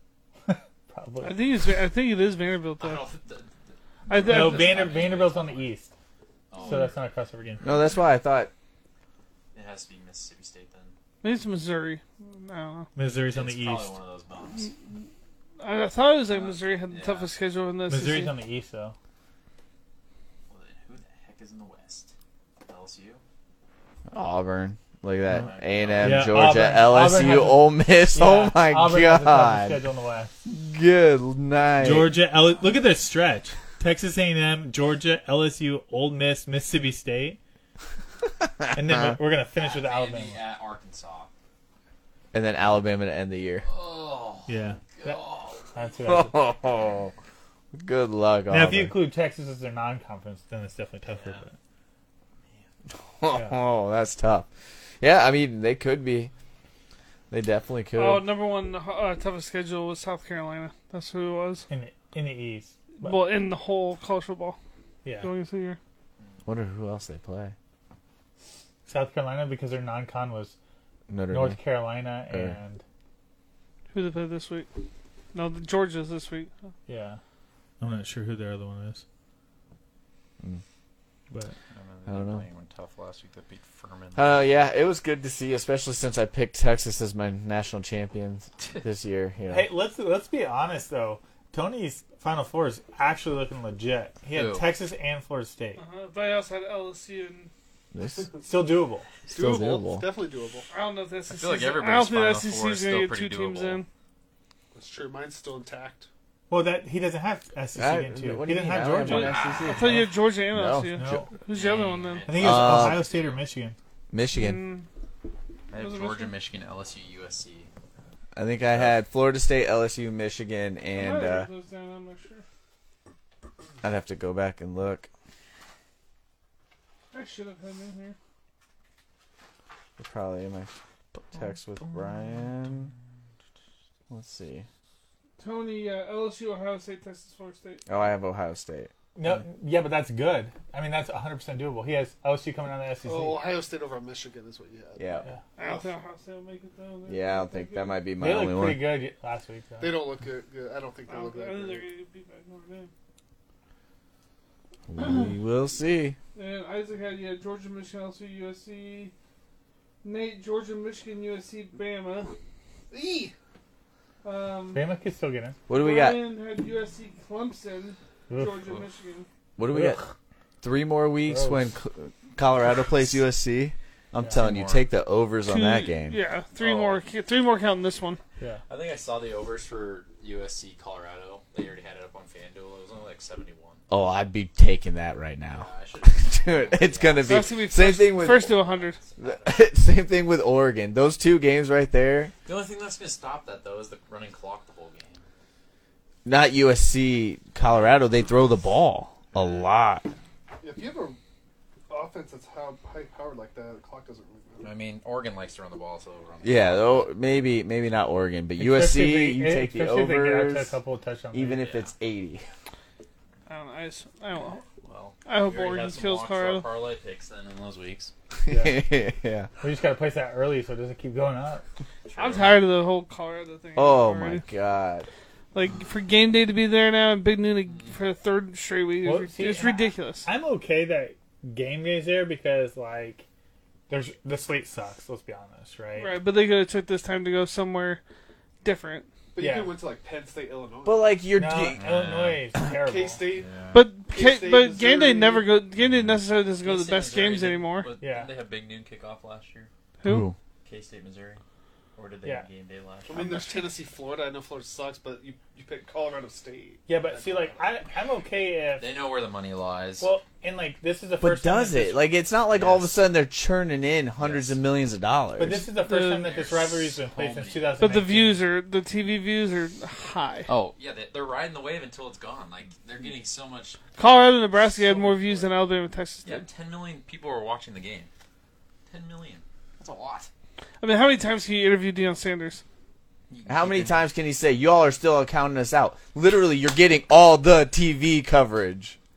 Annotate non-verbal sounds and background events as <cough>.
I probably. think it's I think it is Vanderbilt I don't though. know if the- the- I, th- No, That's Vander, not- Vanderbilt's on the East, oh, so that's not a crossover game. No, that's why I thought. it has to be Mississippi State then. maybe it's Missouri. I don't know. Missouri's on the it's probably East. one of those bumps. I, I thought it was like Missouri had the Uh, Yeah. toughest schedule in this. Missouri's on the East, though. Well, then who the heck is in the West? LSU. Auburn. Look at that. A and M, Yeah, Georgia, Auburn. Auburn LSU, has a- Ole Miss. Yeah, oh my Auburn has a tougher god. schedule in the West. Good night. Georgia, L- look at this stretch: Texas A&M, Georgia, LSU, Old Miss, Mississippi State, <laughs> and then we're- we're gonna finish with Alabama. Vandy at Arkansas. And then Alabama to end the year. Oh, Yeah, that- God. that's Oh, what I was- <laughs> Good luck, Now, Auburn. if <laughs> you include Texas as their non-conference, then it's definitely tougher. But oh, that's tough. Yeah, I mean, they could be. They definitely could. Oh, number one uh, toughest schedule was South Carolina. That's who it was. in the, in the East, but- Well, in the whole college football yeah, going into the year. wonder who else they play. South Carolina because their non-con was Notre North Dame. Carolina Or- and Who they play this week? No, the Georgia's this week. yeah. I'm not sure who their other one is, Mm. but I don't know. Anyone tough last week that beat Furman. Uh, yeah, it was good to see, especially since I picked Texas as my national <laughs> champions this year. You know. Hey, let's let's be honest though. Tony's Final Four is actually looking legit. He had Who? Texas and Florida State. Uh-huh. They also had LSU, and This- Still doable. Still doable. doable. It's definitely doable. I don't know if that's. I feel like I don't everybody's think Final the SEC Four is is going still to get two pretty teams doable. in. That's true. Mine's still intact. Well, that he doesn't have SEC I- in two. what He do you mean? doesn't have I don't have Georgia. one SEC. I thought you had Georgia and No. LSU. No, Who's the other one then? I think it was Uh, Ohio State or Michigan. Michigan. I have Was it Georgia, Michigan, LSU, USC. I think I had Florida State, LSU, Michigan, Mm. and uh, I'm not sure. I'd have to go back and look. I should have had him in here. They're Probably in my text with Brian. Let's see. Tony, uh, LSU, Ohio State, Texas, Florida State. Oh, I have Ohio State. No, yeah, but that's good. I mean, that's 100 percent doable. He has LSU coming out of the E SEC. Oh, Ohio State over Michigan is what you had. Yeah. Yeah. I don't think Ohio State will make it though. They're- Yeah, I don't think that might be my they only looked pretty one. good last week. Though. They don't look good. good. I don't think I they don't look think that I think Oh, they're good. going to beat by Notre Dame. We will see. And Isaac had yeah Georgia, Michigan, LSU, USC. Nate, Georgia, Michigan, USC, Bama. Eee! Um, Bama could still get in. What do we got? Brian had USC, Clemson, Oof. Georgia, Michigan. What do we got? Three more weeks when C- Colorado plays USC. I'm Yeah. telling Two you, more. take the overs on that game. Yeah, three Oh. more. Three more counting this one. Yeah. I think I saw the overs for USC, Colorado. They already had it up on FanDuel. It was only like 71. Oh, I'd be taking that right now, <laughs> I should have dude. It's gonna So be that's gonna be same first, thing with first to 100. <laughs> same thing with Oregon. Those two games right there. The only thing that's going to stop that, though, is the running clock the whole game. Not USC, Colorado. They throw the ball a lot. If you have an offense that's how high powered like that, the clock doesn't really I matter. mean, Oregon likes to run the ball, so they'll run the Yeah, though, maybe maybe not Oregon, but USC. Especially if you they- take the especially if they get out to a overs, couple of touchdowns. even if Yeah. it's 80. I don't know. I, just, I don't know. ball. Well, I hope we already Oregon had some Oh, kills long-shot Colorado. parlay picks then in those weeks. <laughs> Yeah. we just gotta place that early so it doesn't keep going up. I'm tired of the whole Colorado thing. Oh already. my god. Like for game day to be there now and Big Noon to- for the third straight week, Well, it's, see, it's ridiculous. I'm okay that game day's there because like there's the slate sucks. Let's be honest, right? right, but they could have took this time to go somewhere different. But yeah. you could went to like Penn State, Illinois. But like you're No, ge- Illinois is terrible. K State. But K-State, K- but game day Missouri. never go. Game day necessarily doesn't go to the best games anymore. Yeah. Didn't they have big noon kickoff last year? Who? K State, Missouri? Or did they Yeah. have game day last I year? mean, there's Tennessee, Florida. I know Florida sucks, but you, you pick Colorado State. Yeah, but see, like I, I'm okay if They know where the money lies. well, and like this is the But first. time does that this- it? Like it's not like all of a Yes. sudden they're churning in hundreds Yes. of millions of dollars. But this is the first The- time that this rivalry's been played since 2000. But the views are the TV views are high. oh, yeah, they, they're riding the wave until it's gone. Like, they're getting so much. Colorado, Nebraska had more views than Alabama, Texas Yeah, did. 10 million people are watching the game. 10 million. That's a lot. I mean, how many times can you interview Deion Sanders? How many times can he say y'all are still counting us out? Literally, you're getting all the TV coverage.